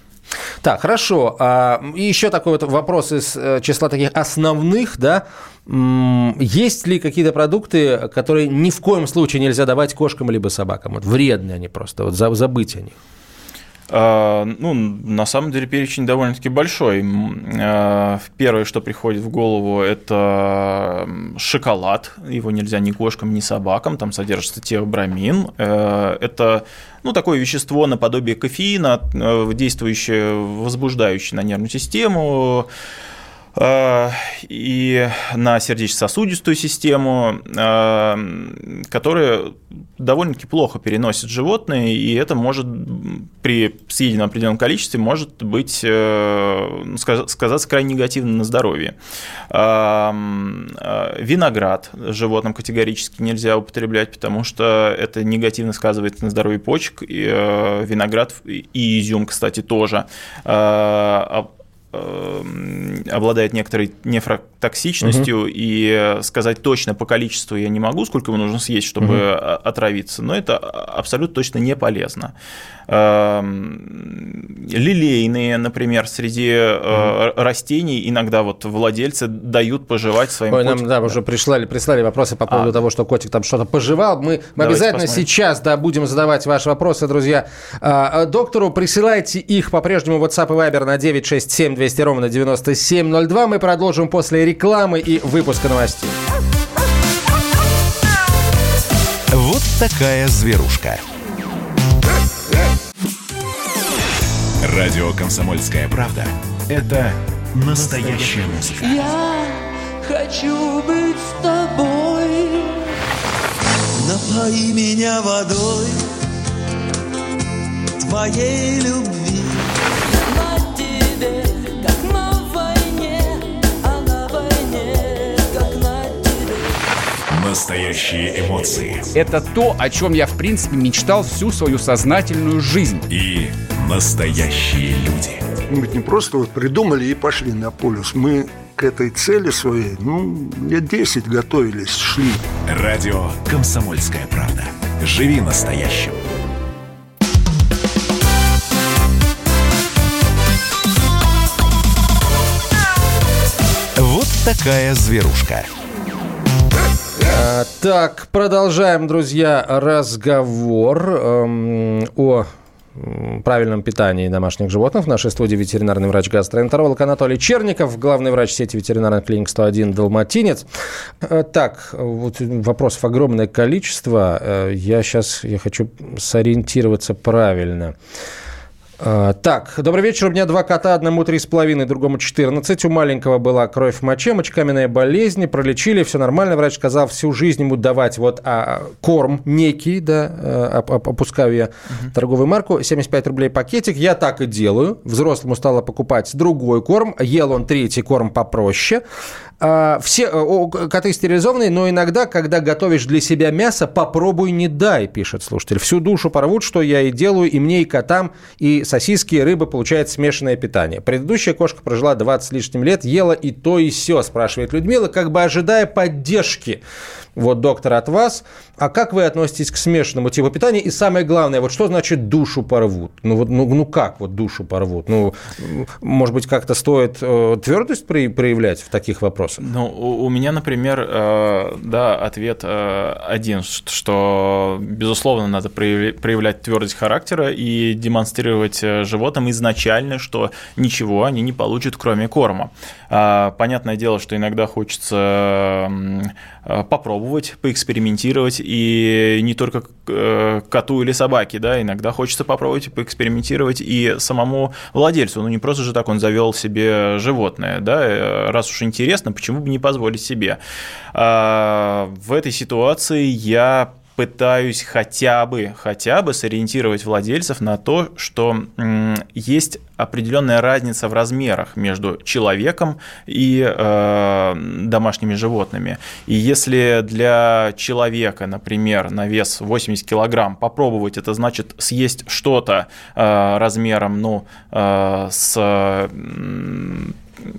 Так, хорошо. А, и еще такой вот вопрос из э, числа таких основных, да. Есть ли какие-то продукты, которые ни в коем случае нельзя давать кошкам либо собакам? Вот вредные они просто, вот забыть о них. А, ну, на самом деле перечень довольно-таки большой. А, первое, что приходит в голову, это шоколад. Его нельзя ни кошкам, ни собакам. Там содержится теобрамин. Э, это ну, такое вещество наподобие кофеина, э, действующее возбуждающее на нервную систему, и на сердечно-сосудистую систему, э, которые довольно-таки плохо переносят животные, и это может при съеденном определенном количестве может быть э, сказаться крайне негативно на здоровье. Виноград животным категорически нельзя употреблять, потому что это негативно сказывается на здоровье почек. И виноград и изюм, кстати, тоже Эм, обладает некоторой нефротоксичностью, угу. и сказать точно по количеству я не могу, сколько ему нужно съесть, чтобы угу. отравиться, но это абсолютно точно не полезно. Эм, лилейные, например, среди угу. растений иногда вот владельцы дают пожевать своим Ой, котикам. Нам, да, уже прислали, прислали вопросы по поводу а. того, что котик там что-то пожевал. Мы, мы обязательно посмотрим. сейчас да, будем задавать ваши вопросы, друзья. А, доктору присылайте их по-прежнему WhatsApp и Viber на 967 200 ровно 9702. Мы продолжим после рекламы и выпуска новостей. Вот такая зверушка. Радио «Комсомольская правда» — это настоящая музыка. Я хочу быть с тобой. Напои меня водой твоей любви. Настоящие эмоции. Это то, о чем я, в принципе, мечтал всю свою сознательную жизнь. И настоящие люди. Мы ведь не просто вот придумали и пошли на полюс. Мы к этой цели своей, ну, лет 10 готовились, шли. Радио «Комсомольская правда». Живи настоящим. Вот такая зверушка. А, так, продолжаем, друзья, разговор эм, о правильном питании домашних животных. В нашей студии ветеринарный врач-гастроэнтеролог Анатолий Черников, главный врач сети ветеринарных клиник 101 «Далматинец». Э, так, вот вопросов огромное количество. Э, я сейчас я хочу сориентироваться правильно. А, так, добрый вечер. У меня два кота, одному три с половиной, другому 14. У маленького была кровь в моче, мочекаменная болезнь. Пролечили, все нормально. Врач сказал, всю жизнь ему давать вот а, корм некий, да, а, опускаю я угу. торговую марку, 75 рублей пакетик. Я так и делаю. Взрослому стала покупать другой корм. Ел он третий корм попроще. А, все э, коты стерилизованные, но иногда, когда готовишь для себя мясо, попробуй не дай, пишет слушатель. Всю душу порвут, что я и делаю, и мне, и котам, и сосиски, и рыба получает смешанное питание. Предыдущая кошка прожила 20 с лишним лет, ела и то, и все, спрашивает Людмила, как бы ожидая поддержки вот, доктор, от вас. А как вы относитесь к смешанному типу питания? И самое главное, вот что значит душу порвут? Ну, вот, ну, ну как вот душу порвут? Ну, может быть, как-то стоит э, твердость при, проявлять в таких вопросах? Ну, у, у меня, например, э, да, ответ э, один, что, безусловно, надо проявлять, твердость характера и демонстрировать э, животным изначально, что ничего они не получат, кроме корма. Э, понятное дело, что иногда хочется э, попробовать попробовать, поэкспериментировать, и не только э, коту или собаке, да, иногда хочется попробовать поэкспериментировать и самому владельцу, ну не просто же так он завел себе животное, да, э, раз уж интересно, почему бы не позволить себе. А, в этой ситуации я пытаюсь хотя бы, хотя бы сориентировать владельцев на то, что есть определенная разница в размерах между человеком и э, домашними животными. И если для человека, например, на вес 80 килограмм попробовать, это значит съесть что-то э, размером, ну, э, с э,